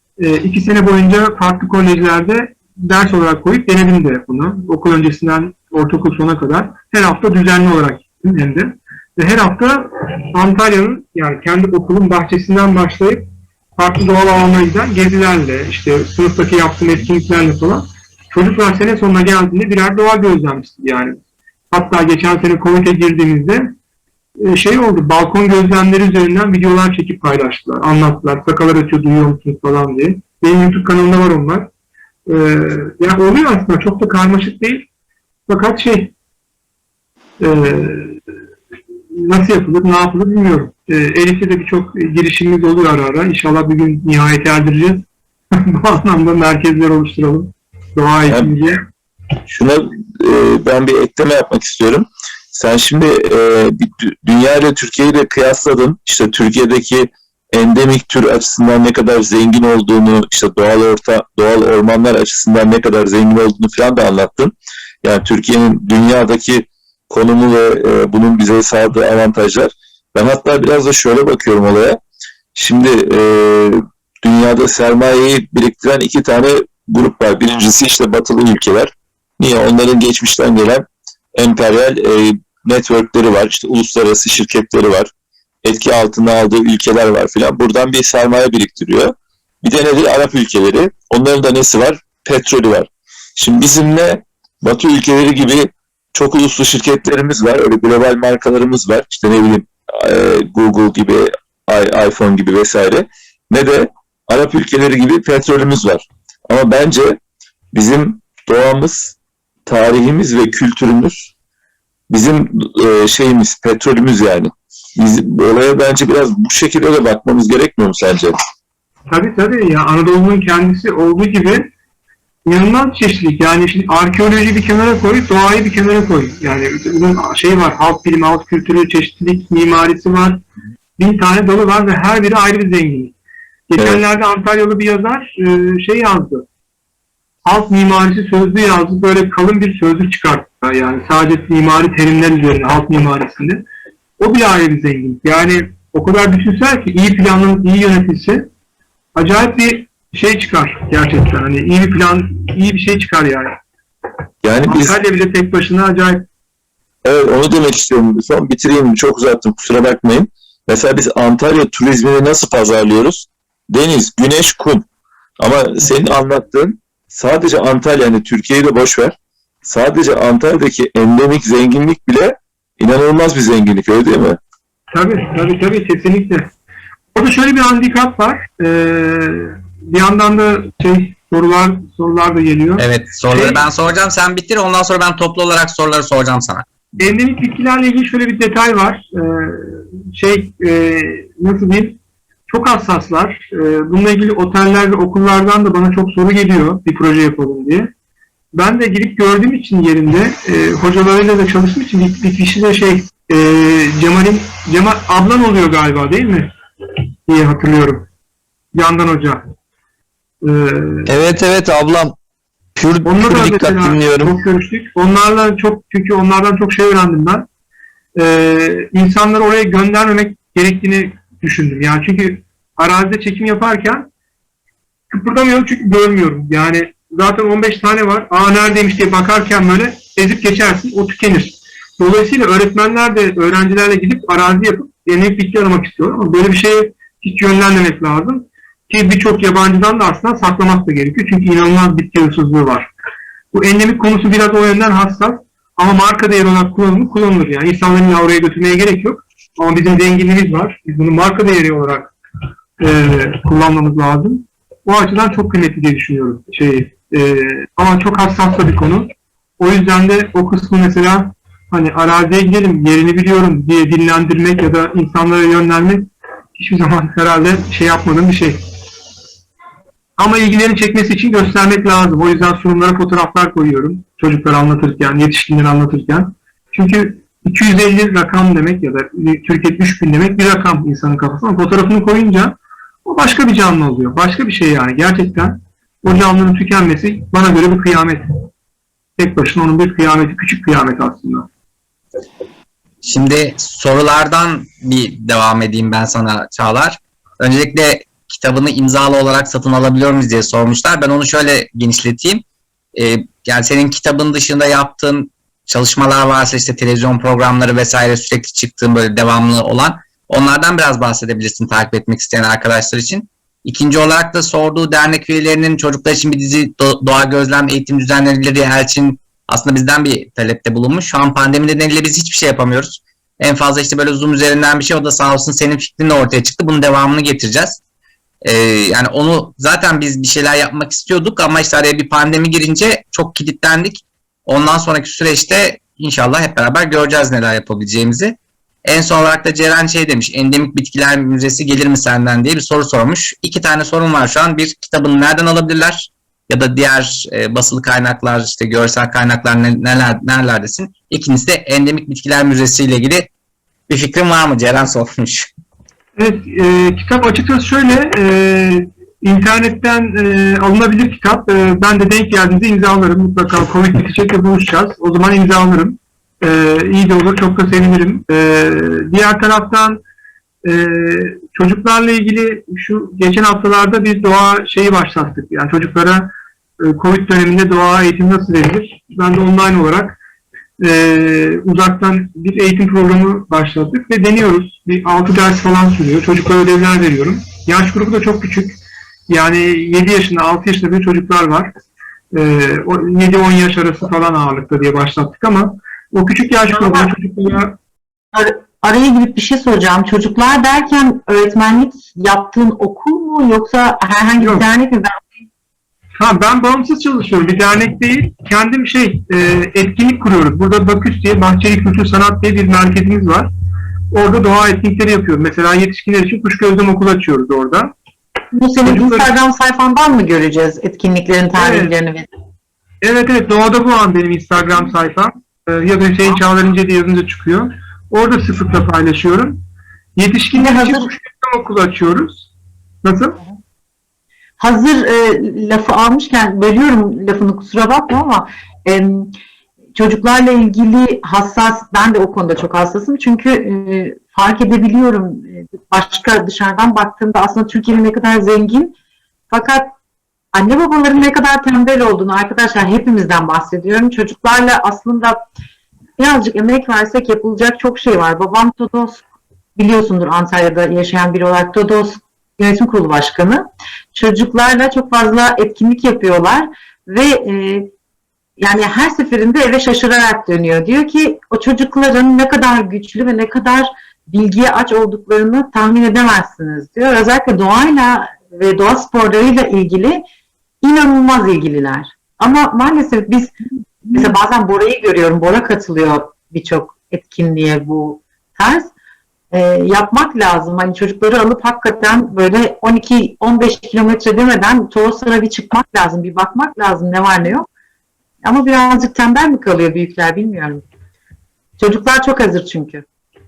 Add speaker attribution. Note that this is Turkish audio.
Speaker 1: e, iki sene boyunca farklı kolejlerde ders olarak koyup denedim de bunu. Okul öncesinden ortaokul sona kadar her hafta düzenli olarak gittim hem de. Ve her hafta Antalya'nın yani kendi okulun bahçesinden başlayıp farklı doğal alanlara gezilerle, işte sınıftaki yaptığım etkinliklerle falan çocuklar sene sonuna geldiğinde birer doğa gözlemcisi yani. Hatta geçen sene Covid'e girdiğimizde e, şey oldu, balkon gözlemleri üzerinden videolar çekip paylaştılar, anlattılar. Sakalar açıyor, duyuyor musunuz falan diye. Benim YouTube kanalımda var onlar. Ee, yani oluyor aslında, çok da karmaşık değil. Fakat şey, e, nasıl yapılır, ne yapılır bilmiyorum. E, Elif'le de birçok girişimimiz oluyor ara ara. İnşallah bir gün nihayete erdireceğiz. Bu anlamda merkezler oluşturalım. Doğa eğitimiye.
Speaker 2: Şuna e, ben bir ekleme yapmak istiyorum. Sen şimdi e, dünya ile Türkiye'yi de kıyasladın. İşte Türkiye'deki endemik tür açısından ne kadar zengin olduğunu, işte doğal orta, doğal ormanlar açısından ne kadar zengin olduğunu falan da anlattın. Yani Türkiye'nin dünyadaki konumu ve e, bunun bize sağladığı avantajlar. Ben hatta biraz da şöyle bakıyorum olaya. Şimdi e, dünyada sermayeyi biriktiren iki tane grup var. Birincisi işte batılı ülkeler. Niye? Onların geçmişten gelen emperyal e, networkleri var. işte uluslararası şirketleri var. Etki altına aldığı ülkeler var filan. Buradan bir sermaye biriktiriyor. Bir de nedir? Arap ülkeleri. Onların da nesi var? Petrolü var. Şimdi bizimle Batı ülkeleri gibi çok uluslu şirketlerimiz var. Öyle global markalarımız var. İşte ne bileyim e, Google gibi, iPhone gibi vesaire. Ne de Arap ülkeleri gibi petrolümüz var. Ama bence bizim doğamız, tarihimiz ve kültürümüz bizim e, şeyimiz, petrolümüz yani. Biz olaya bence biraz bu şekilde de bakmamız gerekmiyor mu sence?
Speaker 1: Tabii tabii ya Anadolu'nun kendisi olduğu gibi inanılmaz çeşitlilik. Yani şimdi arkeoloji bir kenara koy, doğayı bir kenara koy. Yani bunun şey var, halk bilimi, halk kültürü, çeşitlilik, mimarisi var. Bin tane dalı var ve her biri ayrı bir zenginlik. Geçenlerde Antalyalı bir yazar e, şey yazdı. Halk mimarisi sözlüğü yazdı. Böyle kalın bir sözlük çıkarttı. Yani sadece mimari terimler üzerine halk mimarisinde. O bile ayrı bir zenginlik. Yani o kadar düşünsel ki iyi planlanıp iyi yönetilse acayip bir şey çıkar gerçekten. Hani iyi bir plan, iyi bir şey çıkar yani.
Speaker 2: Yani biz
Speaker 1: Antalya bile tek başına acayip.
Speaker 2: Evet onu demek istiyorum. Son bitireyim çok uzattım kusura bakmayın. Mesela biz Antalya turizmini nasıl pazarlıyoruz? Deniz, güneş, kum. Ama senin anlattığın sadece Antalya yani Türkiye'yi de boş ver. Sadece Antalya'daki endemik zenginlik bile inanılmaz bir zenginlik öyle değil mi?
Speaker 1: Tabii tabii tabii kesinlikle. Orada şöyle bir handikap var. Ee, bir yandan da şey sorular sorular da geliyor.
Speaker 3: Evet soruları
Speaker 1: Şey-
Speaker 3: ben soracağım sen bitir ondan sonra ben toplu olarak soruları soracağım sana.
Speaker 1: Endemik bitkilerle ilgili şöyle bir detay var. Ee, şey e, nasıl diyeyim? Çok hassaslar. Ee, bununla ilgili oteller ve okullardan da bana çok soru geliyor bir proje yapalım diye. Ben de gidip gördüğüm için yerinde e, hocalarıyla da çalıştığım için bir, bir kişi de şey e, Cemal'in Cemal ablan oluyor galiba değil mi? diye hatırlıyorum. Yandan hoca. Ee,
Speaker 4: Evet evet ablam. Pür,
Speaker 1: Onunla
Speaker 4: pür
Speaker 1: da
Speaker 4: dikkat dinliyorum.
Speaker 1: çok görüştük. Onlarla çok çünkü onlardan çok şey öğrendim ben. Ee, insanları oraya göndermemek gerektiğini düşündüm. Yani çünkü arazide çekim yaparken kıpırdamıyorum çünkü görmüyorum. Yani zaten 15 tane var. Aa neredeymiş diye bakarken böyle ezip geçersin. O tükenir. Dolayısıyla öğretmenler de öğrencilerle gidip arazi yapıp yemek bitki aramak istiyor. Ama böyle bir şeye hiç yönlenmemek lazım. Ki birçok yabancıdan da aslında saklamak da gerekiyor. Çünkü inanılmaz bitki hırsızlığı var. Bu endemik konusu biraz o yönden hassas. Ama marka değeri olarak kullanılır, kullanılır. Yani insanların oraya götürmeye gerek yok. Ama bizim zenginliğimiz var. Biz bunu marka değeri olarak e, kullanmamız lazım. O açıdan çok kıymetli diye düşünüyorum. Şey, e, ama çok hassas da bir konu. O yüzden de o kısmı mesela hani araziye gidelim, yerini biliyorum diye dinlendirmek ya da insanlara yönlendirmek hiçbir zaman herhalde şey yapmadığım bir şey. Ama ilgilerini çekmesi için göstermek lazım. O yüzden sunumlara fotoğraflar koyuyorum. Çocuklar anlatırken, yetişkinler anlatırken. Çünkü 250 rakam demek ya da Türkiye 3000 demek bir rakam insanın kafasına. Fotoğrafını koyunca o başka bir canlı oluyor. Başka bir şey yani. Gerçekten o canlının tükenmesi bana göre bir kıyamet. Tek başına onun bir kıyameti, küçük kıyamet aslında.
Speaker 3: Şimdi sorulardan bir devam edeyim ben sana Çağlar. Öncelikle kitabını imzalı olarak satın alabiliyor muyuz diye sormuşlar. Ben onu şöyle genişleteyim. Ee, yani senin kitabın dışında yaptığın çalışmalar varsa işte televizyon programları vesaire sürekli çıktığın böyle devamlı olan onlardan biraz bahsedebilirsin takip etmek isteyen arkadaşlar için. İkinci olarak da sorduğu dernek üyelerinin çocuklar için bir dizi do- doğa gözlem eğitim düzenlenebilir diye Elçin aslında bizden bir talepte bulunmuş. Şu an pandemi nedeniyle biz hiçbir şey yapamıyoruz. En fazla işte böyle Zoom üzerinden bir şey o da sağ olsun senin fikrinle ortaya çıktı. Bunun devamını getireceğiz. Ee, yani onu zaten biz bir şeyler yapmak istiyorduk ama işte araya bir pandemi girince çok kilitlendik. Ondan sonraki süreçte inşallah hep beraber göreceğiz neler yapabileceğimizi. En son olarak da Ceren şey demiş, endemik bitkiler müzesi gelir mi senden diye bir soru sormuş. İki tane sorun var şu an. Bir, kitabını nereden alabilirler? Ya da diğer e, basılı kaynaklar, işte görsel kaynaklar ne- neler, nerelerdesin? İkincisi de endemik bitkiler müzesi ile ilgili bir fikrin var mı? Ceren sormuş.
Speaker 1: Evet, e, kitap açıkçası şöyle, e, internetten e, alınabilir kitap. E, ben de denk geldiğinde imzalarım. Mutlaka Covid bitecek ve buluşacağız. O zaman imzalarım. E, iyi de olur, çok da sevinirim. E, diğer taraftan e, çocuklarla ilgili şu geçen haftalarda bir doğa şeyi başlattık. Yani çocuklara e, Covid döneminde doğa eğitimi nasıl verilir? Ben de online olarak e, uzaktan bir eğitim programı başlattık ve deniyoruz. Bir 6 ders falan sürüyor. Çocuklara ödevler veriyorum. Yaş grubu da çok küçük. Yani 7 yaşında, 6 yaşında bir çocuklar var. E, o 7-10 yaş arası falan ağırlıkta diye başlattık ama o küçük yaş grubu çocuklara
Speaker 5: Ar- araya girip bir şey soracağım. Çocuklar derken öğretmenlik yaptığın okul mu yoksa herhangi bir dernek mi? Ben
Speaker 1: Ha ben bağımsız çalışıyorum. Bir dernek değil. Kendim şey e, etkinlik kuruyoruz. Burada Baküs diye Bahçeli Kültür Sanat diye bir merkezimiz var. Orada doğa etkinlikleri yapıyoruz. Mesela yetişkinler için kuş gözlem okulu açıyoruz orada.
Speaker 5: bu senin
Speaker 1: Çocuklar-
Speaker 5: Instagram sayfandan mı göreceğiz etkinliklerin tarihlerini ve
Speaker 1: Evet evet Doğada Bu An benim Instagram sayfam. E, ya da Hüseyin Çağlar İnce diye yazınca çıkıyor. Orada sıklıkla paylaşıyorum. Yetişkinler için kuş gözlem okulu açıyoruz. Nasıl?
Speaker 5: Hazır e, lafı almışken bölüyorum lafını kusura bakma ama e, çocuklarla ilgili hassas, ben de o konuda çok hassasım çünkü e, fark edebiliyorum e, başka dışarıdan baktığımda aslında Türkiye'nin ne kadar zengin fakat anne babaların ne kadar tembel olduğunu arkadaşlar hepimizden bahsediyorum. Çocuklarla aslında birazcık emek versek yapılacak çok şey var. Babam Todos biliyorsundur Antalya'da yaşayan biri olarak Todos Yönetim Kurulu Başkanı çocuklarla çok fazla etkinlik yapıyorlar ve e, yani her seferinde eve şaşırarak dönüyor. Diyor ki o çocukların ne kadar güçlü ve ne kadar bilgiye aç olduklarını tahmin edemezsiniz diyor. Özellikle doğayla ve doğa sporlarıyla ilgili inanılmaz ilgililer. Ama maalesef biz mesela bazen Bora'yı görüyorum. Bora katılıyor birçok etkinliğe bu tarz e, yapmak lazım. Hani çocukları alıp hakikaten böyle 12-15 kilometre demeden Toroslara bir çıkmak lazım, bir bakmak lazım ne var ne yok. Ama birazcık tembel mi kalıyor büyükler bilmiyorum. Çocuklar çok hazır çünkü.